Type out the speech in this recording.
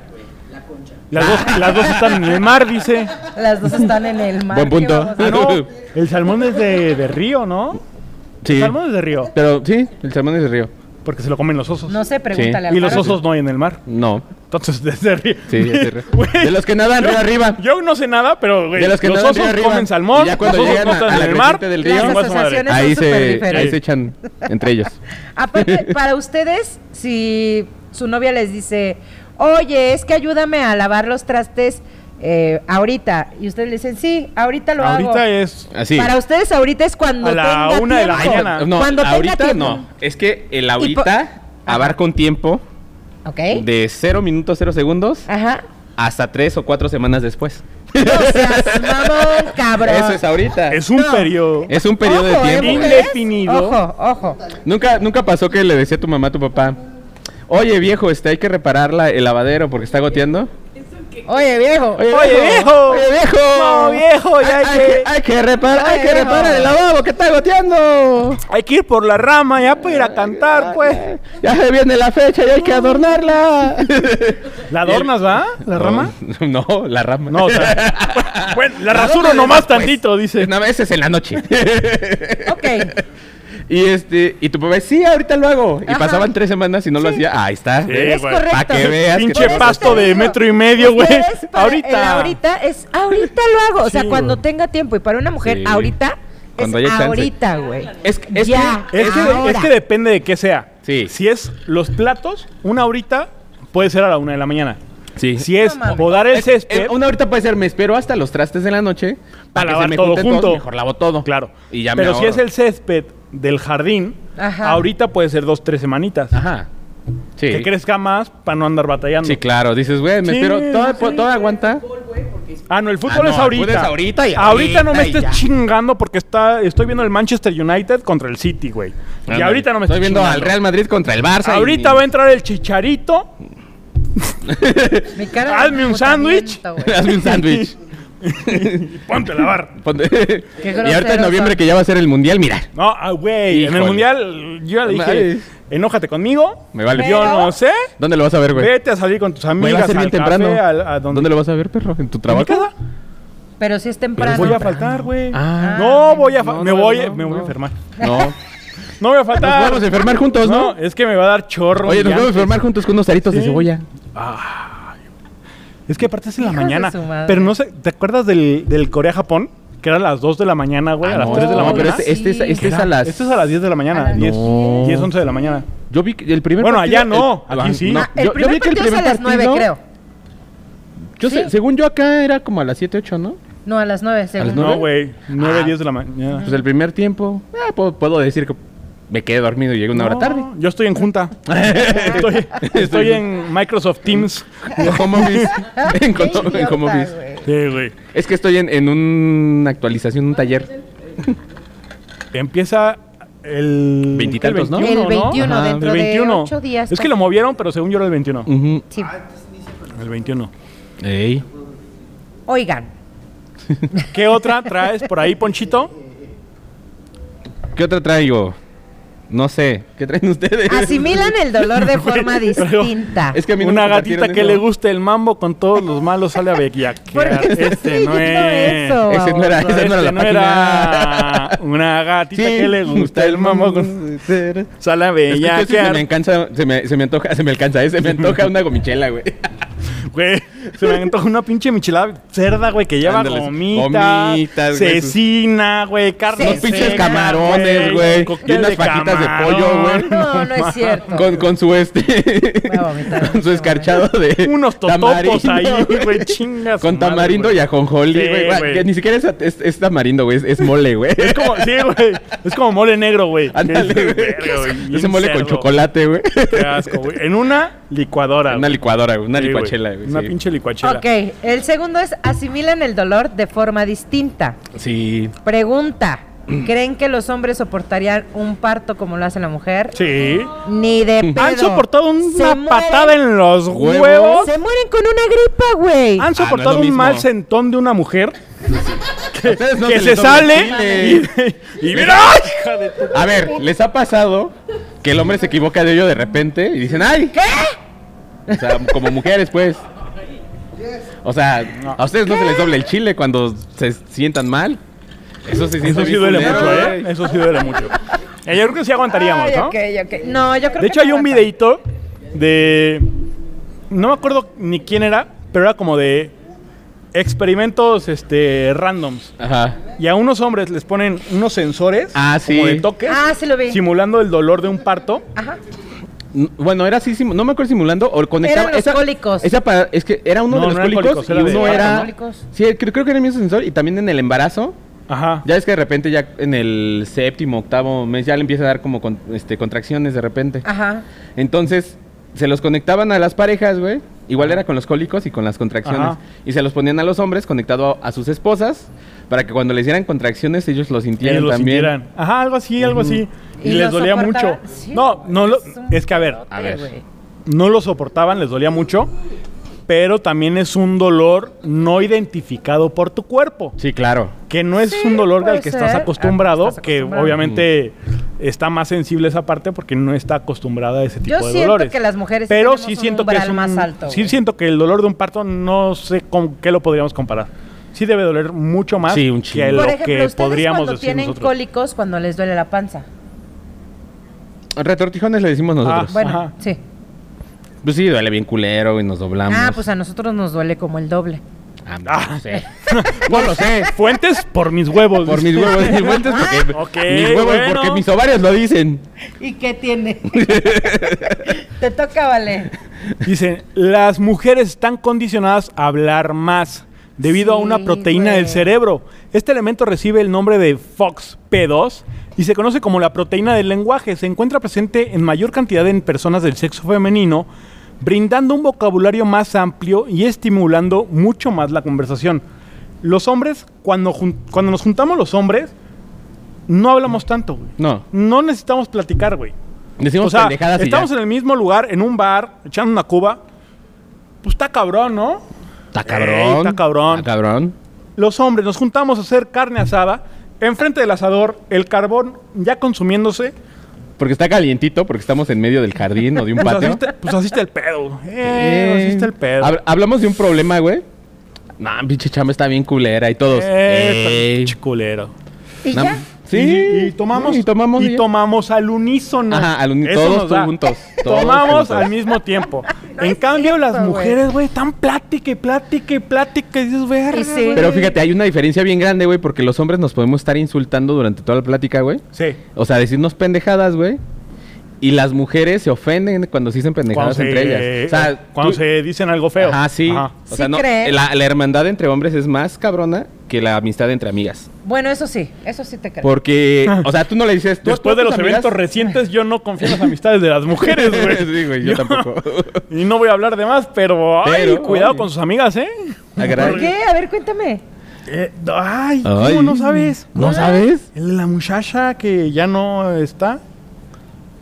Las dos, las dos están en el mar, dice. Las dos están en el mar. Buen ¿qué punto. vamos a Ah, hacer? no. El salmón es de, de río, ¿no? El Sí. salmón es de río. Pero sí, el salmón es de río. Porque se lo comen los osos. No sé, pregúntale al y los faro. osos no hay en el mar. No. Entonces, desde río. Sí, es de río. Güey, De los que nadan río arriba. Yo no sé nada, pero güey, De los que nadan osos río arriba. comen salmón. Y ya cuando los osos llegan no a- están a la en el mar. creciente del río, Chinga su madre. asociaciones- Esas Ahí son súper se, diferentes. ahí se echan entre ellos. Aparte, para ustedes, si su novia les dice, oye, es que ayúdame a lavar los trastes eh, ahorita, y ustedes le dicen, sí, ahorita lo hago. Ahorita es. Así. Para ustedes ahorita es cuando A la tenga una de la tiempo. mañana. No, Cuando tenga ahorita tiempo. no. Es que el ahorita abarca un tiempo ¿Ok? de 0 minutos 0 segundos Ajá. hasta 3 o 4 semanas después. No seas mamón, cabrón. Eso es ahorita. Es un No. periodo. Es un periodo Ojo, de ¿eh, tiempo. mujeres? Indefinido. Ojo, ojo. Nunca, nunca pasó que le decía a tu mamá, a tu papá, oye viejo, este, hay que reparar la- el lavadero porque está goteando. Oye, viejo. Oye, viejo. Oye viejo. No, viejo. trabajo y hay, Hay que, que, hay que reparar, hay que reparar el lavabo que está goteando. hay que ir por la rama ya para ir a cantar, pues. Ya se viene la fecha y hay que adornarla. ¿La adornas, va? ¿La rama? No, la rama. No, o sea, bueno, la rasuro nomás tantito, dice. Una vez es en la noche. Ok. y este, y tu papá, sí, ahorita lo hago. Y Ajá. pasaban tres semanas y no lo Sí. hacía. Ah, Ahí está. Sí, es güey. correcto. Pa' que veas que- Pinche Por eso pasto te de digo, metro y medio, güey. ustedes para Ahorita. el ahorita es ahorita lo hago. O sea, Sí, cuando güey. tenga tiempo. Y para una mujer, Sí. ahorita Cuando es haya chance. ahorita, güey. Es, es Ya. que Es que, Ahora. es que depende de qué sea. Sí. Si es los platos, una horita puede ser a la una de la mañana. Sí. Si es mames. podar el Es- es- césped, una ahorita puede ser, me espero hasta los trastes de la noche Para para que lavar se me todo junten todos, junto. mejor lavo todo. claro. Y ya me Pero si ahorro. es el césped del jardín, Ajá. ahorita puede ser dos, tres semanitas. Ajá. Sí. Que crezca más para no andar batallando. Sí, claro. Dices, güey, me Sí, espero. Todo, sí. todo aguanta. Ah, no, el fútbol Ah, no, es el ahorita. fútbol es ahorita y ahorita no me ahorita estés y ya. chingando porque está, estoy viendo el Manchester United contra el City, güey. Y Ándale. ahorita no me Estoy estés viendo chingando. al Real Madrid contra el Barça. y- Ahorita va a entrar el chicharito. Mi cara de Hazme un emputamiento, güey. Hazme un sándwich. Ponte a lavar. Ponte- grosero y ahorita en noviembre son. que ya va a ser el mundial, mira. No, ah, güey. En el Híjole. mundial, yo ya le dije, Ay. enójate conmigo. Me vale. Yo Pero- no sé. ¿Dónde lo vas a ver, güey? Vete a salir con tus Güey, amigas. va a ser bien al temprano. café, al- a donde- ¿Dónde lo vas a ver, perro? ¿En tu ¿En mi trabajo? casa? Pero si es Pero temprano. voy a faltar, güey. Ah. no, voy a fa- No, me no, voy, no, me voy a no. enfermar. No. No voy a Nos faltar. podemos enfermar juntos, no, ¿no? es que me va a dar chorro. Oye, y nos podemos antes. enfermar juntos con unos aritos de Sí. cebolla. Es que aparte es en la Hijos de mañana. su madre. Pero no sé, ¿te acuerdas del, del Corea-Japón? Que era a las 2 de la mañana, güey, Ah, a las no, 3 de la no, mañana. pero este, este, es- Sí. este es a Era- las... Este es a las 10 de la mañana. A las 10, No. 10, 11 de la mañana. Yo vi que el primer Bueno, partido- allá no, el- aquí sí. Ah, el Yo- yo primer vi que partido es a las nueve, partido- creo. Yo sé- Sí. según yo acá era como a las 7, 8, ¿no? No, a las nueve, según. las No, ¿Nueve? güey. 9, Ah. 10 de la mañana. Pues el primer tiempo, ah, puedo, puedo decir que me quedé dormido y llegué una hora No, tarde. Yo estoy en junta. estoy, estoy en Microsoft Teams. En home office. en, Qué cono- en idiota, home office. güey. Sí, güey. Es que estoy en, en una actualización, un taller. Empieza el. Veintitantos, ¿no? El 21, Ajá, dentro El de 21. ocho días. Es que lo movieron, pero según yo era el 21. Ujú. Sí. Mm. El 21. Ey. Oigan, ¿Qué otra traes por ahí, Ponchito? ¿Qué otra traigo? No sé. ¿Qué traen ustedes? asimilan el dolor de forma distinta. Es que a mí no Una me gatita compartieron que eso. le guste el mambo con todos los malos sale a bellaquear. qué estás leyendo eso? Ese no era, esa Este no era la no página. era una gatita Sí, que le gusta el Eh, mambo con... ser. Sale a Es que yo sí se bellaquear. me encanta, se me, se me antoja, se me alcanza, ¿eh? se me antoja una gomichela, güey. Güey, se me antoja una pinche michelada cerda, güey, que lleva Ándale, gomita, gomitas, güey, sus- cecina, güey, carne Unos pinches seca, camarones, güey, y cóctel unas de fajitas de camarón. pollo, güey. No, no es cierto. Con, con su este. Voy a vomitar. con su escarchado de. Unos totopos tamarindo, ahí, güey. güey, chingas. Con tamarindo y ajonjoli, Sí, güey. güey. que ni siquiera es, es, es tamarindo, güey. Es, es mole, güey. Es como, sí, güey, es como mole negro, güey. Ándale, Es- güey. verga, güey, Ese bien mole con cerdo. chocolate, güey. Qué asco, güey. En una licuadora. Una güey. licuadora, güey. Una Sí, güey. licuachela, güey. Una sí. pinche licuachela. Ok, el segundo es asimilan el dolor de forma distinta. Sí. Pregunta, ¿creen que los hombres soportarían un parto como lo hace la mujer? Sí. Ni de pedo. Han soportado Se una mueren- patada en los Huevos. Ah, huevos. Se mueren con una gripa, güey. Han no es soportado lo un mismo. mal sentón de una mujer A ustedes no que se les sobra sale chile. y, y mira, ¡ay, hija de tu- A ver, ¿les ha pasado que el hombre se equivoca de ello de repente y dicen, ay? ¿Qué? O sea, como mujeres, pues. O sea, ¿a ustedes no se les doble el chile cuando se sientan mal? Eso se siente Eso sí bien duele culero, mucho, ¿eh? güey. Eso sí duele mucho. Eh, Yo creo que sí aguantaríamos, Ay, ¿no? ok, ok. No, yo De creo que hecho, no hay un aguanta. videito de. No me acuerdo ni quién era, pero era como de experimentos este randoms. Ajá. Y a unos hombres les ponen unos sensores Ah, sí. como de toques, Ah, sí lo vi. simulando el dolor de un parto. Ajá. N- Bueno, era así, simu- no me acuerdo simulando o conectaba. Eran los cólicos. esa pa- es que era uno No, de los no eran cólicos, cólicos, era y de- uno Ah, era. cólicos. Sí, creo, creo que era el mismo sensor y también en el embarazo. Ajá. Ya es que de repente ya en el séptimo, octavo mes ya le empieza a dar como con- este, contracciones de repente. Ajá. Entonces, se los conectaban a las parejas, güey. Igual era con los cólicos y con las contracciones. Ajá. Y se los ponían a los hombres conectado a, a sus esposas para que cuando les dieran contracciones ellos lo sintieran Ellos lo también. sintieran. Ajá, algo así, algo así. Y, ¿Y les lo dolía mucho. soportaban? Sí, no, no lo, es un es que a ver, A ver. güey. no lo soportaban, les dolía mucho. pero también es un dolor no identificado por tu cuerpo. Sí, claro. Que no es Sí, un dolor puede al que estás ser. acostumbrado, Al que estás que acostumbrado. obviamente está más sensible esa parte porque no está acostumbrada a ese tipo Yo de siento dolores. que las mujeres sí pero tenemos sí un siento que umbral es un- más alto, Sí güey. siento que el dolor de un parto no sé con qué lo podríamos comparar. Sí debe doler mucho más Sí, un chingo. que lo Por ejemplo, que ustedes podríamos cuando decir tienen nosotros. cólicos, cuando les duele la panza. Retortijones le decimos nosotros. Ah. Bueno, Ajá. sí. Pues sí, duele bien culero y nos doblamos. Ah, pues a nosotros nos duele como el doble. Ah, no, sé. no lo sé. Fuentes por mis huevos. Por mis huevos, mis huevos, porque, Ok, mis huevos bueno. porque mis ovarios lo dicen. ¿Y qué tiene? Te toca, vale. Dicen, las mujeres están condicionadas a hablar más debido a Sí, una proteína güey. del cerebro. Este elemento recibe el nombre de FOXP2 y se conoce como la proteína del lenguaje. Se encuentra presente en mayor cantidad en personas del sexo femenino, brindando un vocabulario más amplio y estimulando mucho más la conversación. Los hombres, cuando, jun- cuando nos juntamos los hombres, no hablamos tanto, güey. No, No necesitamos platicar, güey. decimos O sea, pendejadas y estamos ya. en el mismo lugar, en un bar, echando una cuba. Pues está cabrón, ¿no? Está cabrón. Ey, está cabrón. Está cabrón. Los hombres nos juntamos a hacer carne asada, enfrente del asador, el carbón ya consumiéndose. Porque está calientito, porque estamos en medio del jardín o de un Pues así, patio. está, pues así está el pedo. Eh, Eh, así está el pedo. hab- Hablamos de un problema, güey. No, pinche chamba está bien culera y todos. Eh, ey. pinche culero. ¿Y No, ya? Sí. Y, y tomamos. Y tomamos. y ya. tomamos al unísono. Ajá, al uni- Eso todos nos da. juntos, todos Tomamos juntos. al mismo tiempo. en es cambio, las cierto, güey. mujeres, güey, están plática y plática y plática. Y dices, verga, Y sí. güey". Pero fíjate, hay una diferencia bien grande, güey, porque los hombres nos podemos estar insultando durante toda la plática, güey. Sí. O sea, decirnos pendejadas, güey. Y las mujeres se ofenden cuando se dicen pendejadas entre ellas. O sea, eh, cuando tú- se dicen algo feo. Ajá, sí. O sea, Sí no, cree. la, la hermandad entre hombres es más cabrona que la amistad entre amigas. Bueno, eso sí, eso sí te creo. Porque, o sea, tú no le dices... tú- Después tú de a tus los amigas- eventos recientes, yo no confío en las amistades de las mujeres, güey. Sí, güey, yo tampoco. Y no voy a hablar de más, pero, ay, Pero, cuidado ay. con sus amigas, ¿eh? Ah, caray. ¿Por qué? A ver, cuéntame. Eh, ay, Ay. ¿cómo no sabes? ¿No sabes? El de La muchacha que ya no está.